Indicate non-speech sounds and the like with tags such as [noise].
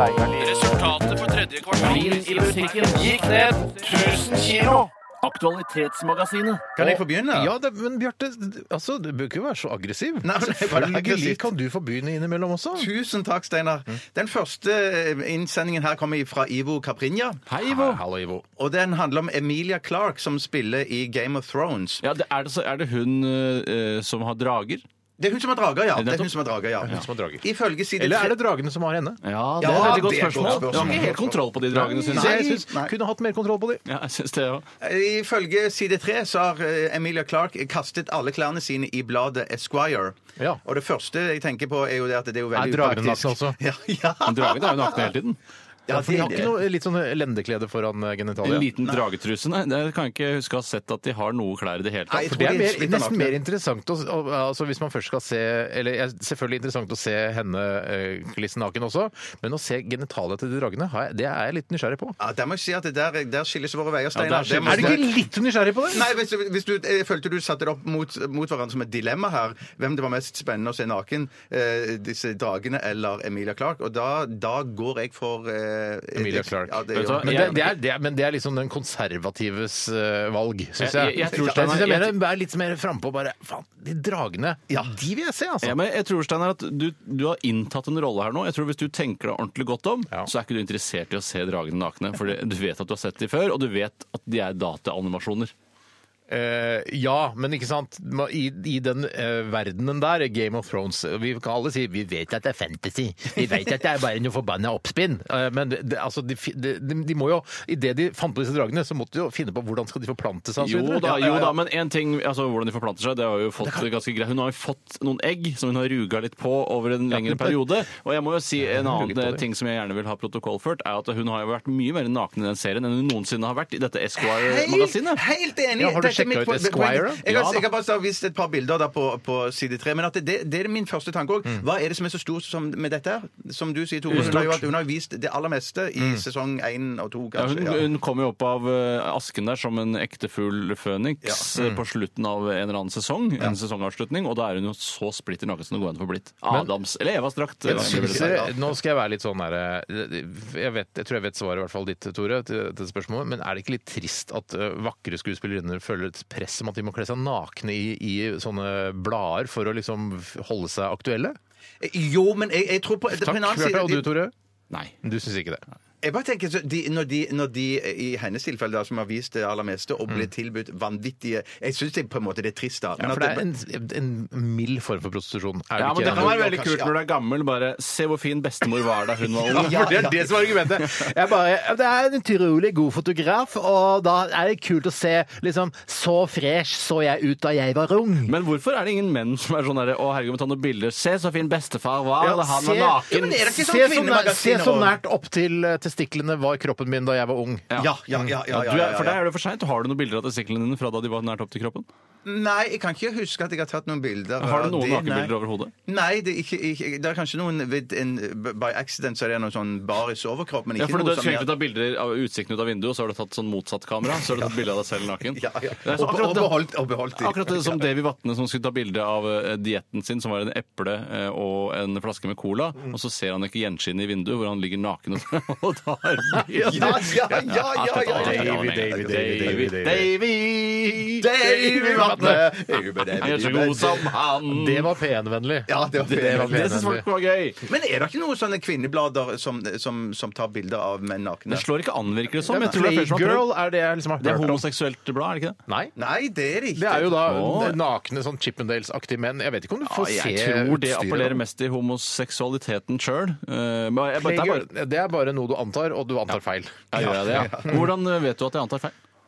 Resultatet på tredje kvartal i butikken gikk ned 1000 kilo. Aktualitetsmagasinet. Kan jeg få begynne? Ja, det, men Bjarte, altså, du bør ikke være så aggressiv. Nei, men jeg er bare Selvfølgelig aggressiv. kan du få begynne innimellom også. Tusen takk, Steinar. Mm. Den første eh, innsendingen her kommer fra Ivo Caprinja. Hei, Ivo. Hallo, Ivo. Og den handler om Emilia Clark, som spiller i Game of Thrones. Ja, det, er, det, så er det hun eh, som har drager? Det er hun som er drager, ja. Det er hun som er drager, ja. som er drager. Ifølge side Eller er det tre- dragene som har henne? Ja, det er et veldig godt spørsmål. Du har ikke helt kontroll på de dragene, syns Så jeg. jeg synes, nei. kunne hatt mer kontroll på de. Ja, jeg synes det, ja. Ifølge side tre så har eh, Emilia Clark kastet alle klærne sine i bladet Esquire. Ja. Og det første jeg tenker på, er jo det at det er jo veldig Er dragen altså? upraktisk. naken også? [laughs] Ja, ja. Men dragen er jo nakne hele tiden. Ja, for de har det- ikke noe litt sånn lendeklede foran eh, genitalia? En liten dragetruse? Nei, det kan jeg ikke huske å ha sett at de har noe klær i det hele tatt. Nei, jeg For tror det er de mer, splitter nesten nakne. mer interessant å, å, altså hvis man først skal se eller ja, Selvfølgelig interessant å se henne eh, klissen naken også, men å se genitalia til de dragene, har jeg, det er jeg litt nysgjerrig på. Ja, der må jeg si at det der, der skilles våre veier, der Steinar. skilles må- Er du ikke litt nysgjerrig på det? Nei, hvis, hvis du, jeg følte du satte det opp mot, mot hverandre som et dilemma her. Hvem det var mest spennende å se naken, eh, disse dragene eller Emilia Clark. Og da, da går jeg for eh, Emilia det- Clarke. Ja, det, Vet du hva? gjør jeg. Men det, det, er, det, er, men det er liksom den konservatives eh, valg, syns jeg. Jeg- jeg- jeg tror Der synes jeg Steinar- mer, er litt mer frampå og bare Faen, de dragene, de vil jeg se, altså. Ja, men jeg tror, Steiner, at du, du har inntatt en rolle her nå. Jeg tror Hvis du tenker deg ordentlig godt om, Ja. så er ikke du interessert i å se dragene nakne. For det- du vet at du har sett dem før, og du vet at de er dataanimasjoner. Eh, ja, men ikke sant Ma- I, i den eh, verdenen der, Game of Thrones eh, Vi kan alle si vi vet at det er fantasy. Vi vet at det er bare noe forbanna oppspinn. Eh, men det, det- altså, de, fi- de, de, de må jo Idet de fant på disse dragene, så måtte de jo finne på hvordan skal de forplante seg. og så Jo videre. Ja, da, ja, jo ja. da, men en ting, altså hvordan de forplanter seg, det har jo fått ganske greit. Hun har jo fått noen egg som hun har ruga litt på over en lengre periode. Og jeg må jo si en ruget på annen det. ting som jeg gjerne vil ha protokollført, er at hun har jo vært mye mer naken i den serien enn hun noensinne har vært i dette Esquire-magasinet. helt enig! Ja, har du Dette er sjekket ut mitt poeng. Esquire, da? Jeg Ja, har, da. jeg har bare vist et par bilder da på, på side tre. Men at det, det er min første tanke òg. Hva er det som er så stort som med dette? her? Som du sier, Tore. Hun har jo vært- hun har jo vist det aller meste i sesong én og to, Ja, kanskje. hun, Ja. hun kom jo opp av eh, asken der som en ekte fugl føniks eh, på slutten av en eller annen sesong. En sesongavslutning, og da er hun jo så splitter naken som det går an å få blitt. Adams, eller Evas drakt. eh, Men vil jeg synes si. dere, nå skal jeg være litt sånn der, jeg, vet, jeg tror jeg vet svaret i hvert fall ditt, Tore, til til spørsmålet, men er det ikke litt trist at ø, vakre skuespillerinner føler et press om at de må kle seg nakne i, i sånne blader for å liksom holde seg aktuelle? Eh, Jo, men jeg, jeg tror på, på Takk, en annen Bjarte. Og du, side Tore? Nei. Du syns ikke det? Jeg bare tenker, så de, når, de, når de eh, i hennes tilfelle da, som har vist det aller meste, og blir tilbudt vanvittige Jeg syns det, på en måte det er trist, da. men Ja, at for det er en, en mild form for prostitusjon. Er Ja, det men Det ikke kan enig? være veldig kult når du er gammel. Bare se hvor fin bestemor var da hun var [laughs] ung. Ja, for det er det som er argumentet. Jeg bare, det er en utrolig god fotograf, og da er det kult å se liksom Så fresh så jeg ut da jeg var ung. Men hvorfor er det ingen menn som er sånn der, Å, herregud, må ta noen bilder. Se så fin bestefar var. Ja, eller han se- var Ja, naken. men er det ikke Se så, sånn nær, se kvinnemagasiner så og- nært opp til eh, testiklene var kroppen min da jeg var ung. Ja, ja, ja, ja, ja, ja, du er, ja, for deg er det for seint. Har du noen bilder av testiklene dine fra da de var nært opp til kroppen? Nei, jeg kan ikke huske at jeg har tatt noen bilder. Har av du noen det, nei. nakenbilder over hodet? Nei, det er, ikke, ikke, det er kanskje noen ved en, By accident så er det noen sånn baris overkropp, men Ja, ikke for Du noe har som tenkt å ta bilder av utsikten ut av vinduet, og så har du tatt sånn motsatt kamera. Så har du tatt bilde av deg selv naken. [laughs] [laughs] ja, ja. Det er Og, så og, akkurat det- beholdt, og beholdt de. Akkurat det som Davy Vatne som skulle ta bilde av eh, dietten sin, som var en eple eh, og en flaske med cola, Mm. og så ser han ikke gjenskinnet i vinduet hvor han ligger naken og- og tar [laughs] bilder. Ja, ja, ja, ja, ja, ja, ja. Davy, Davy, Davy, Davy. Davy Vatne! Han er så god som han. Det var PN-vennlig. Ja, det var Det var fint. veldig. Det syns folk var gøy. Men er det ikke noen sånne kvinneblader som, som, som tar bilder av menn nakne? Det slår ikke an, virker det som. Jeg tror det er flere som har prøvd. Playgirl er det jeg liksom har Det er hørt om. homoseksuelt blad, er det ikke det? Nei. Nei, det er det ikke. Det er jo da Å. nakne sånn Chippendales-aktige menn. Jeg vet ikke om du får Ja, se jeg tror det utstyret, appellerer da. mest til homoseksualiteten Eh, sjøl. Playgirl, det er bare noe du antar, og du antar feil. Hvordan vet du at jeg antar feil? [laughs]